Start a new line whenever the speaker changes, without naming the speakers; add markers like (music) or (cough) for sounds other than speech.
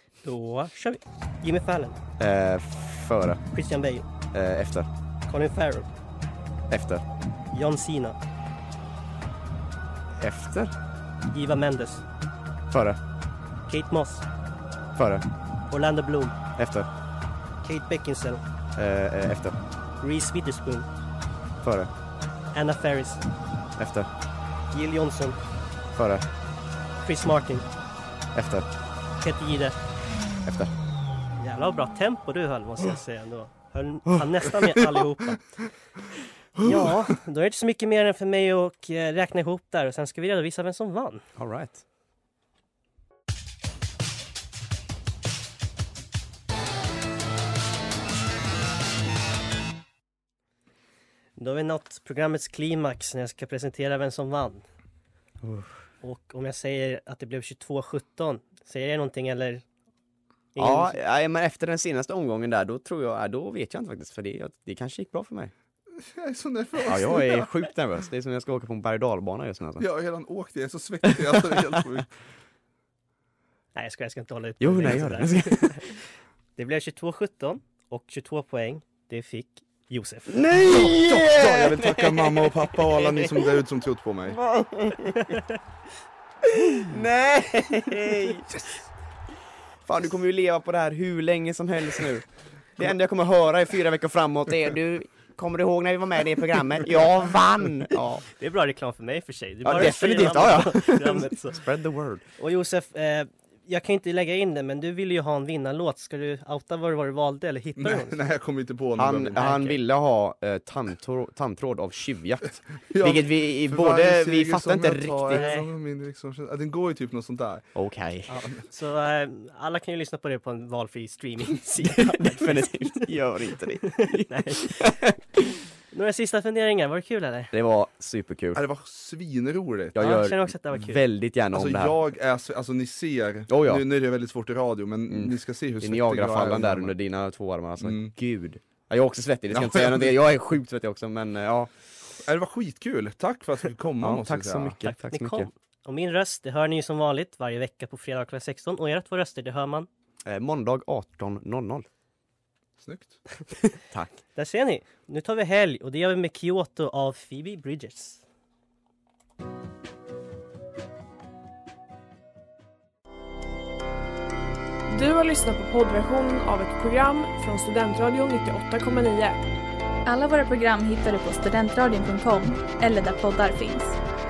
Då kör vi. Jimmy Fallon,
Eh, före.
Christian Bale,
Eh, efter.
Colin Farrell,
Efter.
John Cena,
Efter?
Eva Mendes,
Före.
Kate Moss,
Före.
Orlando Bloom,
Efter.
Kate Beckinsale,
Eh, eh, efter.
Reese Witherspoon,
Före.
Anna Faris,
Efter.
Jill Johnson,
Före.
Chris Martin,
Efter.
Peter Jihde.
Efter.
Jävlar vad bra tempo du höll måste jag säga ändå. Höll han nästan med allihopa. Ja, då är det inte så mycket mer än för mig att eh, räkna ihop där och sen ska vi redovisa vem som vann.
All right.
Då har vi nått programmets klimax när jag ska presentera vem som vann.
Uh.
Och om jag säger att det blev 22-17, säger det någonting eller? Ingen-
Ja, nej, men efter den senaste omgången där, då tror jag, eh, då vet jag inte faktiskt för det, det kanske gick bra för mig.
Jag är så nervös.
Ja, jag
(laughs)
är sjukt nervös. Det är som när jag ska åka på en berg och dalbana just nu alltså.
Jag har redan åkt, jag är så svettig alltså, det är helt
(laughs)
sjukt.
Nej jag ska, jag ska inte hålla ut.
Jo,
med
nej,
dig
(laughs)
gör det.
sådär. Det blev 22-17 och 22 poäng, det fick Josef.
Nej!
Ja, jag vill tacka mamma och pappa och alla ni som där ute som trott på mig. (laughs)
Nej! Fan, du kommer ju leva på det här hur länge som helst nu. Det enda jag kommer höra i fyra veckor framåt är du Kommer du ihåg när vi var med i det programmet? Jag vann! Ja,
Det är bra reklam för mig i och för sig. Det är
ja
bara att säga
definitivt.
namnet
Ja, (laughs)
på programmet, så.
ja. Spread the word.
Och Josef, eh, jag kan ju inte lägga in det men du ville ju ha en vinnarlåt. Ska du outa vad det var du valde eller hitta
Nej,
någon?
nej, jag kommer inte på någon.
Han, han
okej.
ville ha eh, tandtråd, tandtråd av tjuvjakt.
Ja,
vilket vi i
för
både,
varje seger
vi fattar
som
inte
jag tar är
riktigt.
det som en mindre liksom, känsla. Ja, Den går ju typ något sånt där.
Okej.
Så eh, alla kan ju lyssna på det på en valfri streaming-sida.
(laughs) Definitivt, gör inte det.
Nej. Några sista funderingar, var det kul eller?
Det var superkul.
Ja, det var svinroligt.
Jag
Ja, jag känner
gör
också att det var kul.
väldigt gärna om
Alltså
det här.
jag är, sve- alltså ni ser,
Oh, ja.
nu, nu är det väldigt svårt i radio men
Mm.
ni ska se hur
Det är
svettig jag är.
Niagarafallen där
under
under dina två armar, alltså
Mm.
gud. Ja, jag är också svettig, det ska jag inte
Ja.
säga någonting. Jag är sjukt svettig också men eh, ja.
armarna. Ja, Det var skitkul, tack för att du fick komma
ja
måste
tack
jag
så
säga.
mycket, tack så
ni
mycket.
kom. Och min röst, det hör ni ju som vanligt varje vecka på fredag klockan 16. Och ert två röster, det hör man.
Eh, måndag 18.00.
Snyggt.
Tack.
Där ser ni. Nu tar vi helg och det gör vi med Kyoto av Phoebe Bridges.
Du har lyssnat på poddversion av ett program från Studentradion 98,9.
Alla våra program hittar du på studentradion.com eller där poddar finns.